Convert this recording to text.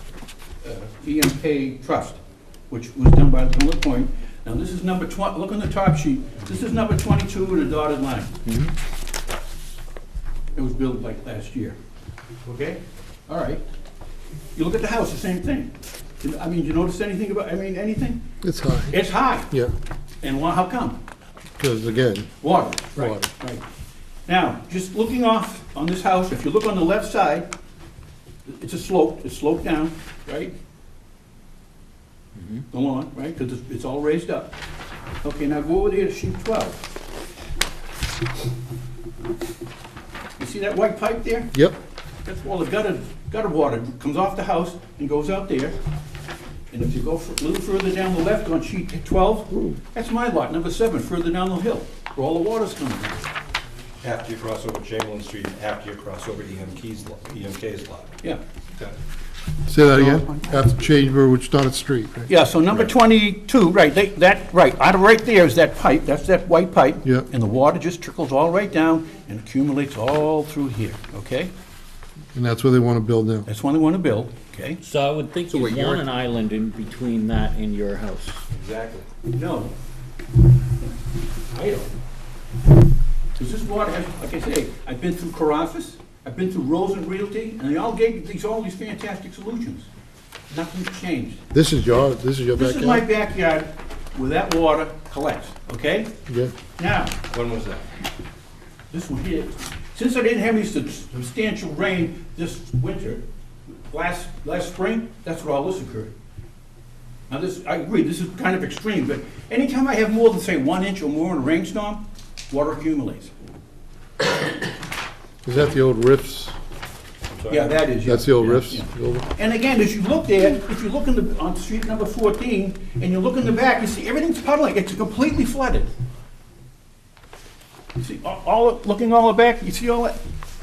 uh, EMK Trust, which was done by Miller Point. Now, this is number 20, look on the top sheet, this is number 22 in a dotted line. It was built like last year. Okay? All right. You look at the house, the same thing. You- I mean, you notice anything about, I mean, anything? it's high. It's high. Yeah, And why, how come? because again, Water. Water. Right, right. Now, just looking off on this house, if you look on the left side, it's a slope, it's sloped down, right? The lawn, right, because it's, it's all raised up. Okay, now go over there to sheet twelve. You see that white pipe there? yep, That's all the gutter, gutter water comes off the house and goes out there. And if you go a little further down the left on sheet twelve, that's my lot, number seven, further down the hill, where all the water's coming from. After you cross over Chamberlain Street, and after you cross over EMK's, lo- EMK's lot. Yeah. Okay. say that again, after Chamber, which not a street, right? Yeah, so number twenty-two, right, they- that, right, out of right there is that pipe, that's that white pipe. Yeah. And the water just trickles all right down and accumulates all through here, okay? and that's where they want to build now. That's one they want to build, okay? So I would think you'd want an island in between that and your house. Exactly. No. I don't. Is this water, like I say, I've been through Caroffus, I've been through Rosen Realty, and they all gave these, all these fantastic solutions. Nothing's changed. This is your, this is your This is my backyard backyard? where that water collects, okay? Yeah, Now, When was that? this one here, since I didn't have any sub- substantial rain this winter, last, last spring, that's where all this occurred. Now, this, I agree, this is kind of extreme, but anytime I have more than, say, one inch or more in a rainstorm, water accumulates. is that the old Riffs? Yeah, that is. yeah, That's the old yeah, Riffs? yeah. building? And again, as you look there, if you look in the, on street number fourteen, and you look in the back, you see everything's puddling, it's completely flooded. You see, all- all, looking all the back, you see all that,